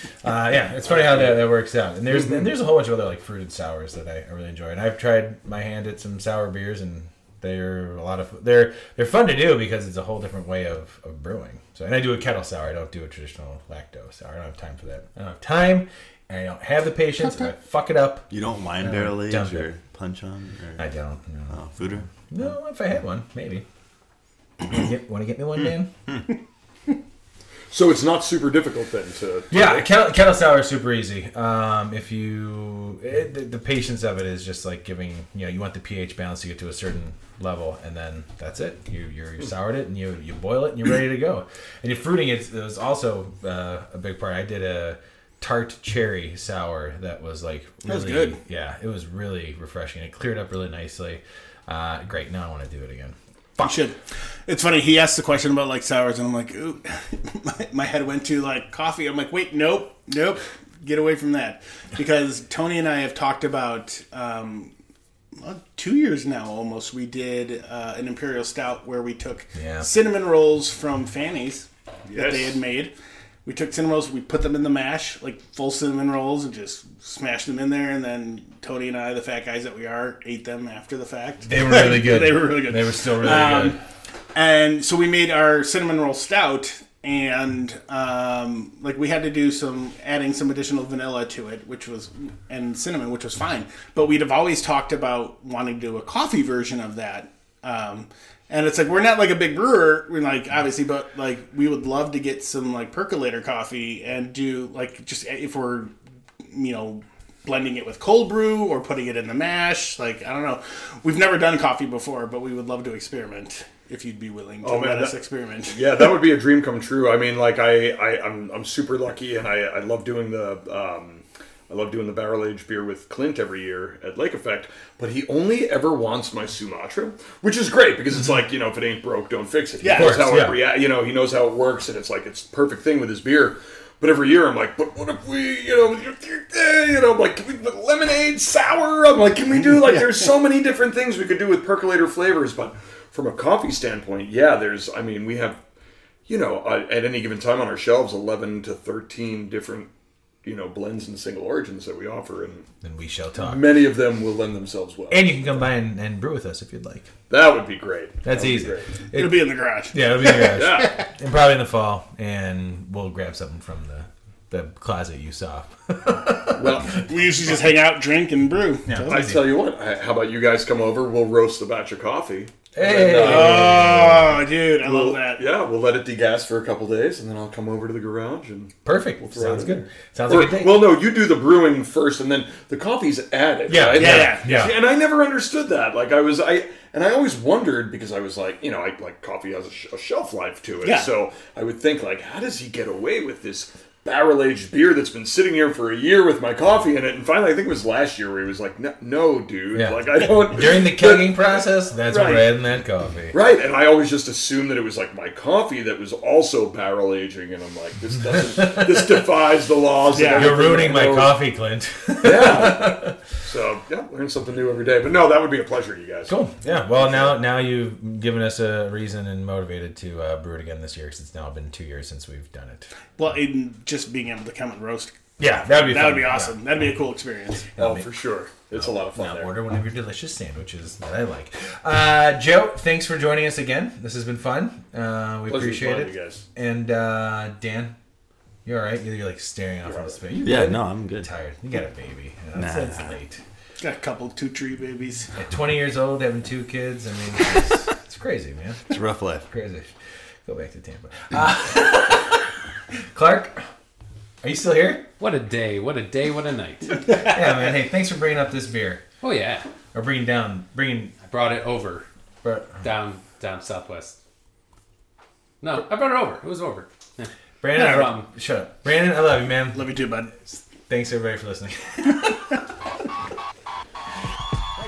Uh, yeah, it's funny how that, that works out. And there's and there's a whole bunch of other like fruited sours that I, I really enjoy. And I've tried my hand at some sour beers, and they're a lot of they're they're fun to do because it's a whole different way of, of brewing. So and I do a kettle sour. I don't do a traditional lactose sour. I don't have time for that. I don't have time, and I don't have the patience. And I fuck it up. You don't wine barrel age dump or punch on or I don't. No, uh, fooder? no if I had one, maybe. Want to get, wanna get me one, Dan? So it's not super difficult then to. Yeah, kettle, kettle sour is super easy. Um, if you it, the, the patience of it is just like giving you know you want the pH balance to get to a certain level, and then that's it. You you're, you soured it and you you boil it and you're ready to go. And your fruiting is, is also uh, a big part. I did a tart cherry sour that was like really was good. Yeah, it was really refreshing. It cleared up really nicely. Uh, great. Now I want to do it again. You should. It's funny. He asked the question about like sours, and I'm like, ooh, my, my head went to like coffee. I'm like, wait, nope, nope, get away from that, because Tony and I have talked about um, uh, two years now almost. We did uh, an imperial stout where we took Yeah. cinnamon rolls from Fanny's that Yes. they had made. We took cinnamon rolls, we put them in the mash, like full cinnamon rolls, and just smashed them in there. And then Tony and I, the fat guys that we are, ate them after the fact. They were really good. they were really good. They were still really good. Um, and so we made our cinnamon roll stout, and um, like we had to do some adding some additional vanilla to it, which was and cinnamon, which was fine. But we'd have always talked about wanting to do a coffee version of that. Um, and it's like we're not like a big brewer, we're like obviously, but like we would love to get some like percolator coffee and do like just if we're you know blending it with cold brew or putting it in the mash like i don't know we've never done coffee before but we would love to experiment if you'd be willing to Oh, man, let us that- experiment yeah, that would be a dream come true. I mean, like I, I I'm, I'm super lucky, and I, I love doing the, um, I love doing the barrel aged beer with Clint every year at Lake Effect. But he only ever wants my Sumatra, which is great because it's like you know, if it ain't broke, don't fix it. He Yeah. knows Of course, how Mm-hmm. yeah. it rea- You know, he knows how it works, and it's like it's the perfect thing with his beer. But every year I'm like, but what if we, you know, you know, I'm like, can we put lemonade sour? I'm like, can we do like? There's so many different things we could do with percolator flavors, but from a coffee standpoint, yeah, there's. I mean, we have you know, uh, at any given time on our shelves, 11 to 13 different you know blends and single origins that we offer, and Then we shall talk. many of them will lend themselves well. And you can come by and, and brew with us if you'd like. That would be great. That's That would be easy. great. It'll be in the garage. Yeah, it'll be in your garage. Yeah, and probably in the fall, and we'll grab something from the the closet you saw. well, We usually just hang out, drink, and brew. I tell you what. I- How about you guys come over? We'll roast a batch of coffee. Hey, uh, Oh, dude, I love We'll- that. Yeah, we'll let it degas for a couple days, and then I'll come over to the garage and. perfect. throw Sounds it good. Sounds Or, like a date. well, no, you do the brewing first, and then the coffee's added. yeah, right? yeah, yeah, yeah, yeah. See, and I never understood that. Like I was, I and I always wondered because I was like, you know, I like coffee has a, sh- a shelf life to it. Yeah. So I would think like, how does he get away with this barrel aged beer that's been sitting here for a year with my coffee in it? And finally, I think it was last year where he was like, no, no dude, Yeah. like I don't. During the kegging process, that's Right. bread and that coffee. Right, and I always just assumed that it was like my coffee that was also barrel aging, and I'm like, this doesn't, this defies the laws. and Yeah. You're everything ruining my I know. coffee, Clint. Yeah. so yeah, learn something new every day. But no, that would be a pleasure, you guys. cool. Yeah. Well, now now you've given us a reason and motivated to uh, brew it again this year because it's now been two years since we've done it. Well, and just being able to come and roast. Yeah, that'd be That fun. would be Yeah. awesome. That'd be a cool experience. Oh, for sure, it's a lot of fun. Now there. order one of your delicious sandwiches that I like. Uh, Joe, thanks for joining us again. This has been fun. Uh, we Pleasure to appreciate find it. you guys. And uh, Dan, you all right? You're, you're like staring off into space. You Yeah, good? no, I'm good. tired. You got a baby. That's, Nah. that's late. Got a couple two tree babies. At 20 years old, having two kids. I mean, it's, it's crazy, man. It's a rough life. Crazy. Go back to Tampa. Uh, Clark, are you still here? What a day! What a day! What a night! Yeah, man. Hey, thanks for bringing up this beer Oh yeah, or bringing down, bringing. I brought it over br- down down southwest. No, I brought it over. It was over. Brandon, No I- problem. shut up. Brandon, I love you, man. Love you too, bud. Thanks everybody for listening.